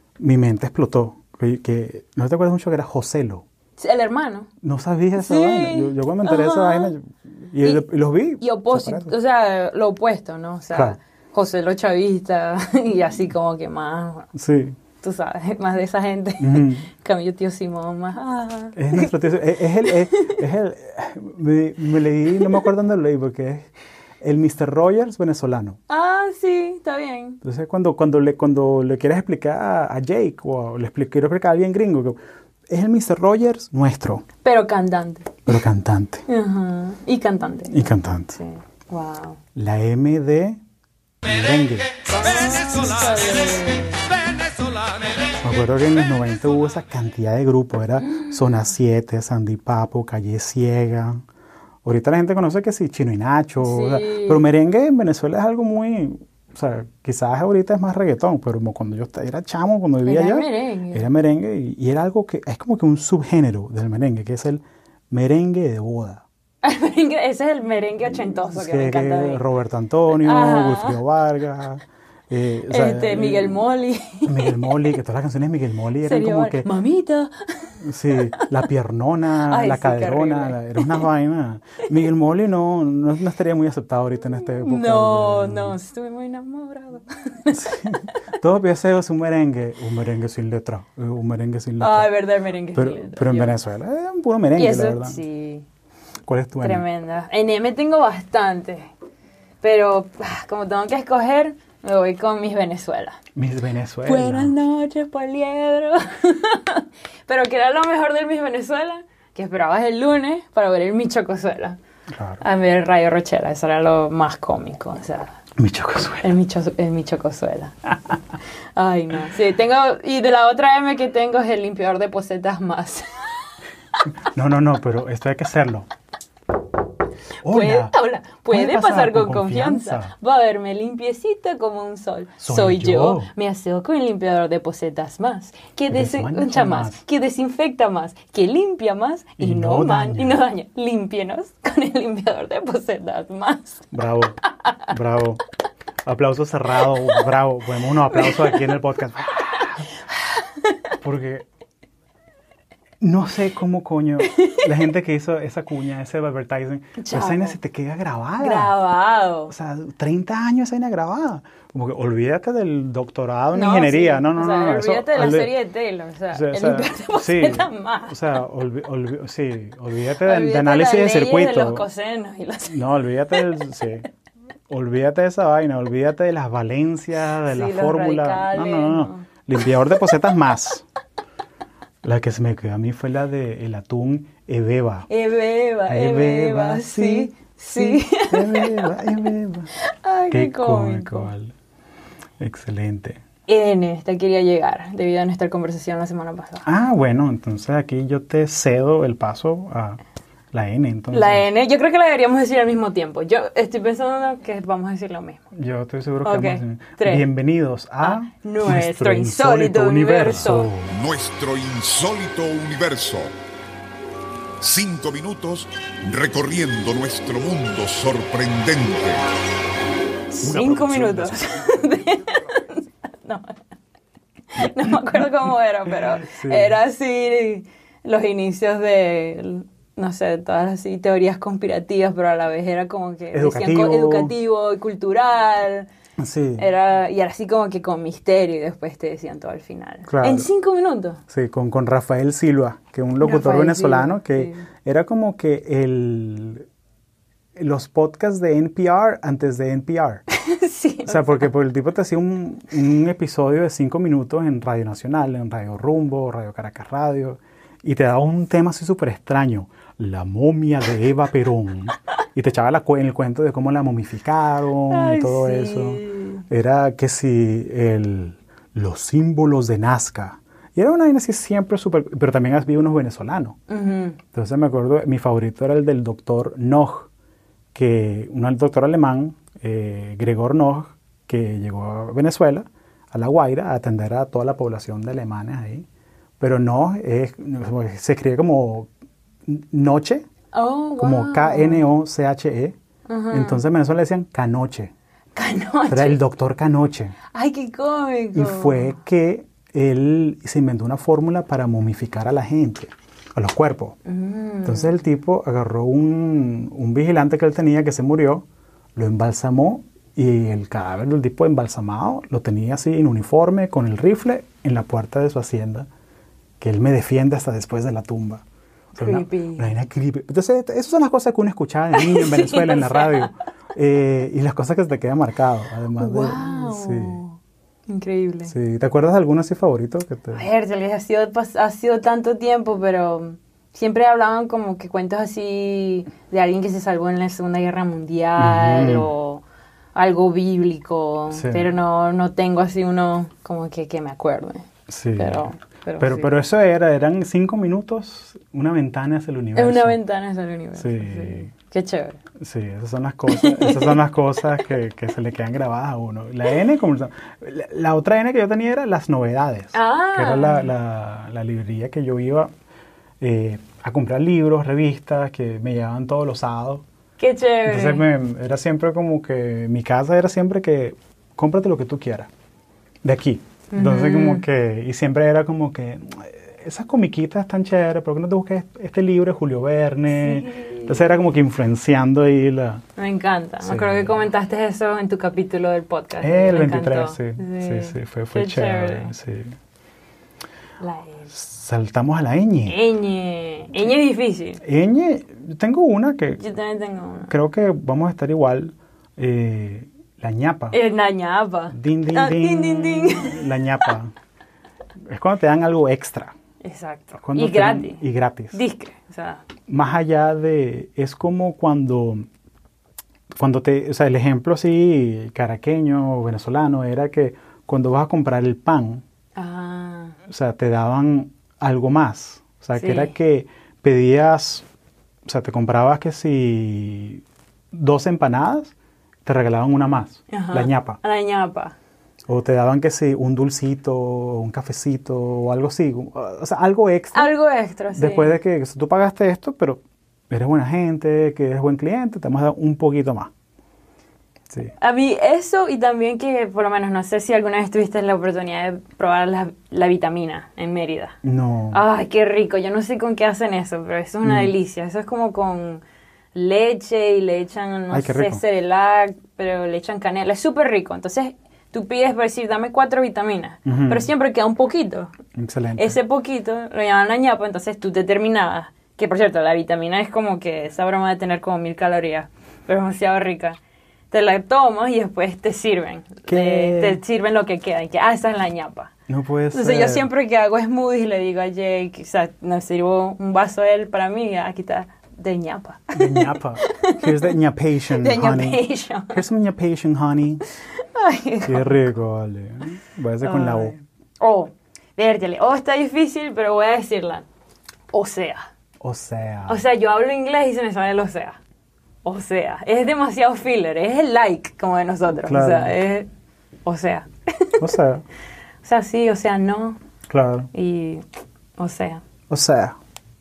mi mente explotó. Que, que- no te acuerdas mucho que era Joselo. Sí, El hermano. No sabía esa Sí. vaina. Yo, yo cuando me enteré de esa Ajá. vaina, yo- y, y los vi. Y opósito, se o parecen. sea, lo opuesto, ¿no? O sea, Claro. José lo chavista y así como que más, Sí. tú sabes, más de esa gente. Ujú. Cambio tío Simón, más... ah. Es nuestro tío- es, es el, es, es el- me, me leí, no me acuerdo dónde lo leí, porque es el Mr. Rogers venezolano. Ah, sí, está bien. Entonces, cuando, cuando, le, cuando le quieres explicar a, a Jake o le expli- quiero explicar a alguien gringo, que es el Mr. Rogers nuestro, Pero cantante. pero cantante. Ajá. Y cantante. Y cantante. Sí, wow. La M de merengue. Venezolano, Me acuerdo que en los 90 hubo esa cantidad de grupos, era Zona 7, Sandy Papo, Calle Ciega. Ahorita la gente conoce que sí, Chino y Nacho, o sea, Sí. pero merengue en Venezuela es algo muy, o sea, quizás ahorita es más reggaetón, pero como cuando yo esta- era chamo, cuando vivía allá, Era merengue. era merengue y, y era algo que es como que un subgénero del merengue, que es el merengue de boda. Ese es el merengue ochentoso que, Es me que- encanta. a mí. que Roberto Antonio, Ajá. Wilfrido Vargas, eh, o sea, este, Miguel Moli. Miguel Moli, que todas las canciones de Miguel Moli eran Sería como bueno. que Mamita. Sí, la piernona, Ay, la sí, qué caderona, la- horrible. era una vaina. Miguel Moli no, no, no estaría muy aceptado ahorita en esta época. No, no, estuve muy enamorado. Todo piensa es un merengue, un merengue sin letra, eh, un merengue sin letra. Ay, verdad, el merengue. Ah, es pero, lindo. pero en Yo- Venezuela es un puro Y merengue, la eso, verdad. sí, ¿Cuál es tu merengue? tremenda. En M tengo bastante, pero ah, como tengo que escoger, me voy con mis Venezuela. Mis Venezuela. Buenas noches, poliedro. pero que era lo mejor del mis Venezuela, que esperabas el lunes para ver el mi chocosuela. Claro. A ver el Rayo Rochela, eso era lo más cómico, o sea, Mi chocosuela. el mi, cho- el mi chocosuela. Ay, no. Sí, tengo, y de la otra M que tengo es el limpiador de posetas más. No, no, no, pero esto hay que hacerlo. Puede, Hola. hola, puede pasar, con confianza. Va a verme limpiecita como un sol. Soy, Soy yo. yo. Me aseo con el limpiador de posetas más, que Desmancha desengancha más, más. que desinfecta más, que limpia más y, Y no no man, daña. y no daña. Límpienos con el limpiador de posetas más. Bravo, bravo. Aplauso cerrado, bravo. Ponemos unos aplausos aquí en el podcast. Porque no sé cómo coño la gente que hizo esa cuña, ese advertising, pero esa Chavo. vaina se te queda grabada. Grabado. O sea, 30 años esa vaina grabada. Como que olvídate del doctorado en No, ingeniería. sí. No, no, O sea, no. eso- olvídate de la olvi- serie de Taylor. O sea, o sea, el o sea, limpiador de sí, posetas más. o sea, olvi- olvi- sí, olvídate del- Olvídate de análisis de las leyes circuito. De los cosenos y las- No, olvídate del, sí. Olvídate de esa vaina, olvídate de las valencias, de Sí, la los fórmula. No, radicales, no, no, no. no. Limpiador de posetas más. La que se me quedó a mí fue la de el atún Ebeba. Ebeba, Ebeba, sí, sí. Ebeba, Ebeba. Ay, qué, Qué cómico. cómico. vale. Excelente. En esta quería llegar, debido a nuestra conversación la semana pasada. Ah, bueno, entonces aquí yo te cedo el paso a la N, entonces. La E. N, yo creo que la deberíamos decir al mismo tiempo. Yo estoy pensando que vamos a decir lo mismo. Yo estoy seguro que Ok, vamos a decir, tres. Bienvenidos a Ah, nuestro insólito universo". Nuestro insólito universo. Cinco minutos recorriendo nuestro mundo sorprendente. Cinco minutos. no, no me acuerdo cómo era, pero Sí. era así los inicios de, no sé, todas así teorías conspirativas, pero a la vez era como que decían co- Educativo. educativo y cultural. Sí. Era, y era así como que con misterio y después te decían todo al final. Claro. En cinco minutos. Sí, con, con Rafael Silva, que es un locutor Rafael venezolano Silva, que sí. era como que el los podcasts de NPR antes de NPR. sí. O sea, porque, porque el tipo te hacía un, un episodio de cinco minutos en Radio Nacional, en Radio Rumbo, Radio Caracas Radio, y te daba un tema así súper extraño, la momia de Eva Perón, y te echaba la cu- el cuento de cómo la momificaron Ay, y todo sí. eso. Era que si el, los símbolos de Nazca, y era una vaina así siempre súper, pero también había unos venezolanos. Ujú. Entonces me acuerdo, mi favorito era el del doctor Nog, que un doctor alemán, eh, Gregor Nog, que llegó a Venezuela, a La Guaira, a atender a toda la población de alemanes ahí. Pero Nog es- se escribe como noche, Oh, como wow. K-N-O-C-H-E. E. Entonces en Venezuela le decían canoche. Canoche. Era el doctor canoche. Ay, qué cómico. Y fue que él se inventó una fórmula para momificar a la gente, a los cuerpos. Mm. Entonces el tipo agarró un, un vigilante que él tenía que se murió, lo embalsamó y el cadáver del tipo embalsamado lo tenía así en uniforme, con el rifle, en la puerta de su hacienda, que él me defiende hasta después de la tumba. O sea, una- Creepy. una vaina creepy. Entonces, esas son las cosas que uno escuchaba de niño en Sí, Venezuela, en la o sea. radio. Eh, y las cosas que se te quedan marcado, además de... Wow. sí. Increíble. Sí, ¿te acuerdas de algún así favorito que te... A ver, tal vez ha sido, pas- ha sido tanto tiempo, pero siempre hablaban como que cuentos así de alguien que se salvó en la Segunda Guerra Mundial Ujú. o algo bíblico, Sí. pero no, no tengo así uno como que, que me acuerde. Sí. Pero, pero, Pero, sí. pero eso era, eran cinco minutos, una ventana hacia el es universo. una ventana hacia el universo. Sí. sí. Qué chévere. Sí, esas son las cosas, esas son las cosas que, que se le quedan grabadas a uno. La N, como, la, la otra N que yo tenía era las novedades, Ah. que era la, la- la librería que yo iba eh, a comprar libros, revistas, que me llevaban todos los sábados. Qué chévere. Entonces me- era siempre como que mi casa era siempre que cómprate lo que tú quieras de aquí. Entonces como que y siempre era como que esas comiquitas están chéveres, ¿por qué no te buscas este libro de Julio Verne? Entonces era como que influenciando ahí la Me encanta. Sí. Me acuerdo que comentaste eso en tu capítulo del podcast. el Me 23, encantó. sí, sí, sí, fue, fue Qué chévere, sí. La L. Saltamos a la ñ. Ñ. Ñ es difícil. Ñ, tengo una que Yo también tengo una. creo que vamos a estar igual, eh, la ñapa. Es la ñapa. Din, din, Ah, din, din, din, din. La ñapa. es cuando te dan algo extra. Exacto. Cuando Y te dan- gratis. Y gratis. Disque. O sea, Más allá de... Es como cuando... Cuando te... O sea, el ejemplo así caraqueño o venezolano era que cuando vas a comprar el pan, ah, o sea, te daban algo más. O sea, Sí. que era que pedías... O sea, te comprabas que si dos empanadas, te regalaban una más, ajá. la ñapa. La ñapa. O te daban que sí, un dulcito, o un cafecito o algo así. un- O sea, algo extra. Algo extra, Ah, sí. Después de que tú pagaste esto, pero eres buena gente, que eres buen cliente, te vamos a dar un poquito más. Sí. A mí eso y también que, por lo menos, no sé si alguna vez tuviste la oportunidad de probar la, la vitamina en Mérida. No. Ay, qué rico. Yo no sé con qué hacen eso, pero eso es una Mm. delicia. Eso es como con leche y le echan, no Ay, qué sé, rico. cerelac, pero le echan canela. Es súper rico. Entonces, tú pides por decir, dame cuatro vitaminas, Ujú. pero siempre queda un poquito. Excelente. Ese poquito lo llaman la ñapa, entonces tú te terminabas. Que por cierto, la vitamina es como que esa broma de tener como mil calorías, pero es demasiado rica. Te la tomas y después te sirven. ¿Qué? Te, te sirven lo que queda. Y que, ah, esa es la ñapa. no puede ser. Entonces yo siempre que hago smoothies le digo a Jake, o sea, no sirvo un vaso de él para mí, ah, aquí está de ñapa. De ñapa. Here's the ñapation, De honey. ñapation. Here's some ñapation, honey. Ay, Qué rico, vale. Voy a hacer con la O. Ay. O, vértele, o está difícil, pero voy a decirla. O sea. O sea. O sea, yo hablo inglés y se me sale el o sea. O sea, es demasiado filler, es el like como de nosotros. Claro. O sea, es, o sea. O sea. o sea, sí, o sea, no, Claro. y o sea. O sea.